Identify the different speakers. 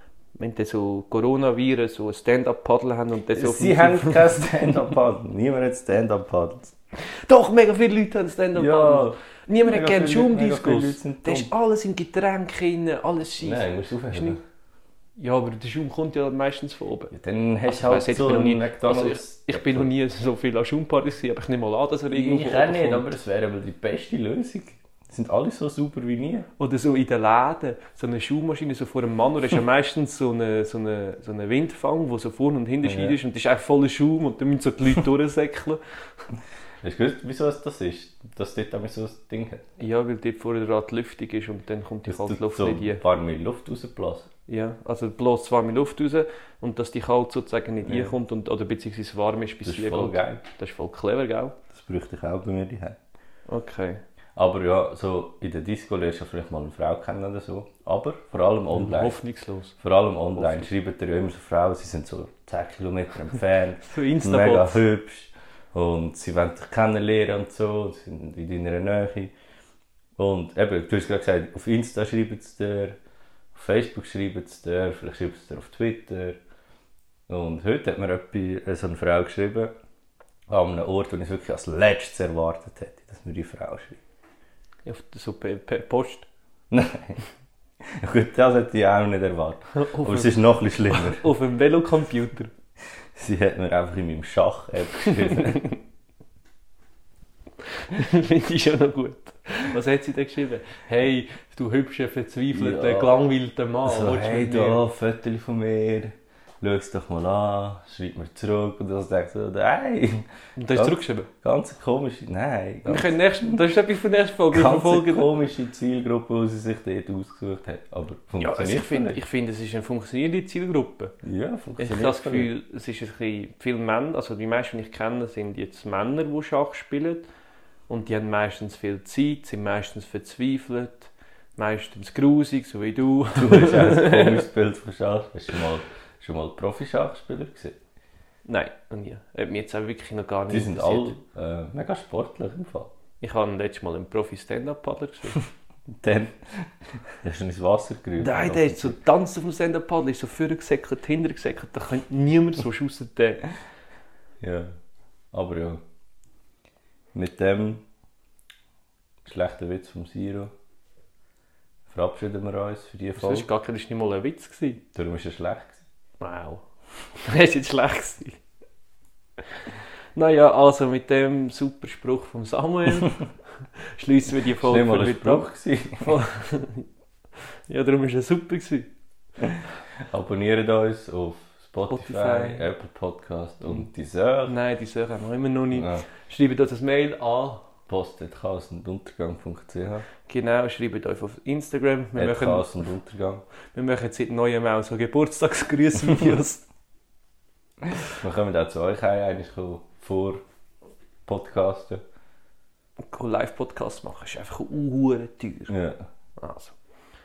Speaker 1: Wenn die so Coronaviren so ein Stand-Up-Paddle haben und dann so... auf
Speaker 2: Sie
Speaker 1: dem-
Speaker 2: haben kein Stand-Up-Paddle. Niemand hat Stand-Up-Paddle.
Speaker 1: Doch, mega viele Leute haben Stand-Up-Paddle.
Speaker 2: Ja.
Speaker 1: Niemand hat
Speaker 2: Mega
Speaker 1: gerne
Speaker 2: viele Leute- mega viele Leute
Speaker 1: Schaumdiscos.
Speaker 2: sind
Speaker 1: Da ist alles im Getränk drin, alles scheiße.
Speaker 2: Nein, musst du
Speaker 1: Ist nicht-
Speaker 2: aufhören.
Speaker 1: Ja, aber der Schaum kommt ja meistens von oben.
Speaker 2: Ja, dann hast du
Speaker 1: Also, ich
Speaker 2: halt
Speaker 1: weiss nicht,
Speaker 2: so
Speaker 1: ich, bin
Speaker 2: einen
Speaker 1: noch nie, also ich,
Speaker 2: McDonalds.
Speaker 1: ich bin noch nie so viel an Schaumpartys gewesen, aber ich nehme mal an, dass er irgendwo
Speaker 2: ich
Speaker 1: von
Speaker 2: auch
Speaker 1: oben
Speaker 2: nicht,
Speaker 1: kommt.
Speaker 2: aber es wäre wohl die beste Lösung. Die sind alle so super wie nie.
Speaker 1: Oder so in den Läden, so eine Schaummaschine so vor einem Mann, oder ist ja meistens so eine, so eine, so eine Windfang, wo so vorne und hinten
Speaker 2: Ja.
Speaker 1: ja. ist und das ist einfach voller Schaum und dann müssen so die Leute durchsäckeln.
Speaker 2: Hast du gewusst, wieso es das ist? Dass dort einmal so ein Ding hat.
Speaker 1: Ja, weil dort vorne gerade die Lüftung ist und dann kommt die
Speaker 2: Das
Speaker 1: kalte
Speaker 2: tut
Speaker 1: Luft
Speaker 2: so
Speaker 1: nicht rein.
Speaker 2: warme Luft rausblasen.
Speaker 1: Ja, also bloß warme Luft raus und dass die kalte sozusagen nicht
Speaker 2: Ja.
Speaker 1: reinkommt und, oder beziehungsweise warm ist, bis
Speaker 2: Das
Speaker 1: sie
Speaker 2: ist voll
Speaker 1: reinkommt.
Speaker 2: geil.
Speaker 1: Das ist voll clever, gell?
Speaker 2: Das bräuchte ich auch bei mir daheim.
Speaker 1: Okay.
Speaker 2: Aber ja, so in der Disco lernst du vielleicht mal eine Frau kennen oder so. Aber vor
Speaker 1: Mhm.
Speaker 2: allem online.
Speaker 1: Hoffnungslos.
Speaker 2: Vor allem online schreiben dir ja immer so Frauen, sie sind so 10 km entfernt,
Speaker 1: Für Instagram.
Speaker 2: mega hübsch und sie wollen dich kennenlernen und so, und sind in deiner Nähe. Und eben, du hast gerade gesagt, auf Insta schreiben sie dir, auf Facebook schreiben sie dir, vielleicht schreiben sie dir auf Twitter. Und heute hat mir jemand, äh, so eine Frau geschrieben, an einem Ort, wo ich es wirklich als letztes erwartet hätte, dass mir die Frau schreibt.
Speaker 1: Auf, so per, per Post.
Speaker 2: Nein. Gut, das hätte ich auch nicht erwartet. Aber es ist noch ein bisschen schlimmer.
Speaker 1: Auf dem Velocomputer.
Speaker 2: Sie hat mir einfach in meinem Schach-App geschrieben.
Speaker 1: Finde ich schon noch gut. Was hat sie denn geschrieben? Hey, du hübscher, verzweifelter,
Speaker 2: Ja.
Speaker 1: gelangweilter Mann.
Speaker 2: so,
Speaker 1: willst du
Speaker 2: hey,
Speaker 1: mit mir?
Speaker 2: da, Fotos von mir. Schau es doch mal an. Schreib mir zurück. Und dann denkt so, nein.
Speaker 1: Und da ist
Speaker 2: Ja.
Speaker 1: zurückgeschrieben.
Speaker 2: Ganz komische, nein.
Speaker 1: Wir
Speaker 2: Ganz,
Speaker 1: können nächst, das ist etwas für die nächste Folge. Wir
Speaker 2: ganz
Speaker 1: verfolgen-
Speaker 2: komische Zielgruppe, die sie sich dort ausgesucht hat. Aber
Speaker 1: Ja,
Speaker 2: funktioniert
Speaker 1: also ich finde,
Speaker 2: vielleicht.
Speaker 1: ich finde, es ist eine funktionierende Zielgruppe.
Speaker 2: Ja,
Speaker 1: Ich
Speaker 2: funktioniert
Speaker 1: habe das
Speaker 2: vielleicht.
Speaker 1: Gefühl, es ist ein bisschen viele Männer, also die meisten, die ich kenne, sind jetzt Männer, die Schach spielen. Und die haben meistens viel Zeit, sind meistens verzweifelt, meistens grusig, so wie du.
Speaker 2: Du hast auch ein komisches Bild von Schach. Hast du schon mal, schon mal Profi-Schachspieler gesehen?
Speaker 1: Nein, noch nie. Hat mich jetzt auch wirklich noch gar nicht
Speaker 2: Die sind alle
Speaker 1: interessiert.
Speaker 2: äh, mega sportlich im Fall.
Speaker 1: Ich habe letztes Mal einen Profi-Stand-Up-Paddler gespielt.
Speaker 2: Dann hast du ihn ins Wasser gerührt.
Speaker 1: Nein, der ist so tanzt auf dem Stand-Up-Paddler, ist so vorne gesäckelt, hinten gesäckelt. Da könnte niemand so schiessen. Der.
Speaker 2: Ja. Aber ja. Mit dem schlechten Witz vom Siro verabschieden wir uns für diese
Speaker 1: Das war
Speaker 2: Folge.
Speaker 1: gar kein, das war nicht mal ein Witz. Gewesen.
Speaker 2: Darum war er schlecht. gewesen.
Speaker 1: Wow. Das ist jetzt schlecht. Gewesen. Naja, also mit dem super Spruch von Samuel schließen wir die
Speaker 2: Das war nicht
Speaker 1: Folge
Speaker 2: mal
Speaker 1: für
Speaker 2: ein
Speaker 1: heute ab.
Speaker 2: Spruch. gewesen.
Speaker 1: Ja, darum war er super. Gewesen.
Speaker 2: Abonniert uns auf Spotify,
Speaker 1: Spotify.
Speaker 2: Apple Podcast und Deezer.
Speaker 1: Nein, die Sache haben wir immer noch nicht.
Speaker 2: Ja.
Speaker 1: Schreibt uns ein Mail an.
Speaker 2: Postet Chaos und Untergang.ch.
Speaker 1: Genau, schreibt euch auf Instagram. Wir
Speaker 2: At
Speaker 1: machen,
Speaker 2: Chaos und Untergang.
Speaker 1: wir machen seit neuem auch so Geburtstagsgrüßvideos.
Speaker 2: Wir kommen auch zu euch heim, eigentlich auch vor Podcasten.
Speaker 1: Live-Podcasts machen ist einfach uhr teuer.
Speaker 2: Ja.
Speaker 1: Also.